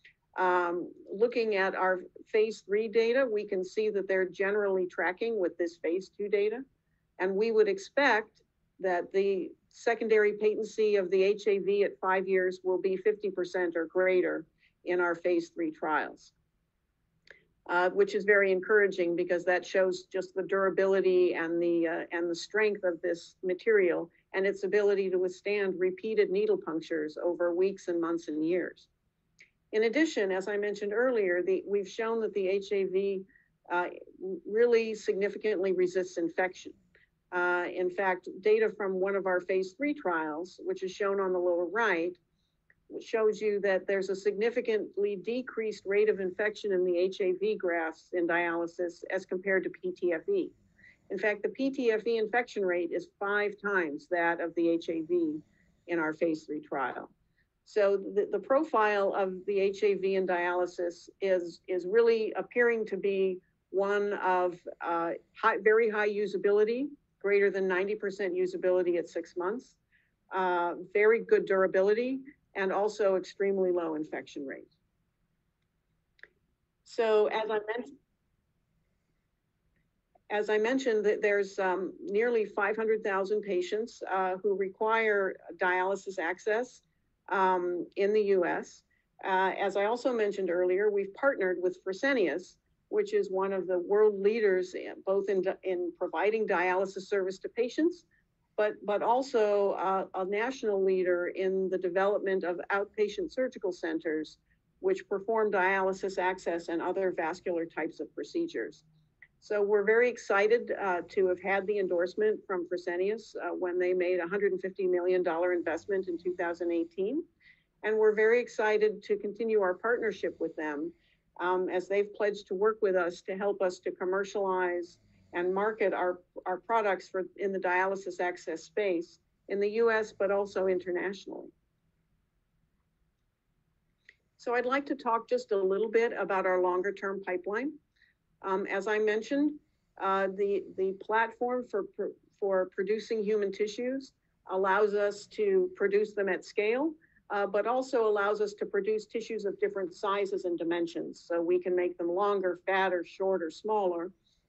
Um, looking at our phase three data, we can see that they're generally tracking with this phase two data. And we would expect that the secondary patency of the HAV at five years will be 50% or greater in our phase three trials uh, which is very encouraging because that shows just the durability and the uh, and the strength of this material and its ability to withstand repeated needle punctures over weeks and months and years. In addition, as I mentioned earlier, the, we've shown that the HAV uh, really significantly resists infection. Uh, in fact, data from one of our phase three trials, which is shown on the lower right, shows you that there's a significantly decreased rate of infection in the HAV grafts in dialysis as compared to PTFE. In fact, the PTFE infection rate is five times that of the HAV in our phase three trial. So the, the profile of the HAV in dialysis is, is really appearing to be one of uh, high, very high usability, greater than 90% usability at six months, uh, very good durability, and also extremely low infection rate. So as I mentioned, as I mentioned, that there's um, nearly 500,000 patients uh, who require dialysis access um, in the U.S. Uh, as I also mentioned earlier, we've partnered with Fresenius, which is one of the world leaders in, both in, in providing dialysis service to patients, but, but also uh, a national leader in the development of outpatient surgical centers, which perform dialysis access and other vascular types of procedures. So we're very excited uh, to have had the endorsement from Fresenius uh, when they made a $150 million investment in 2018. And we're very excited to continue our partnership with them um, as they've pledged to work with us to help us to commercialize and market our, our products for in the dialysis access space in the US, but also internationally. So I'd like to talk just a little bit about our longer term pipeline. Um, as I mentioned, uh, the, the platform for, for producing human tissues allows us to produce them at scale, uh, but also allows us to produce tissues of different sizes and dimensions. So we can make them longer, fatter, shorter, smaller,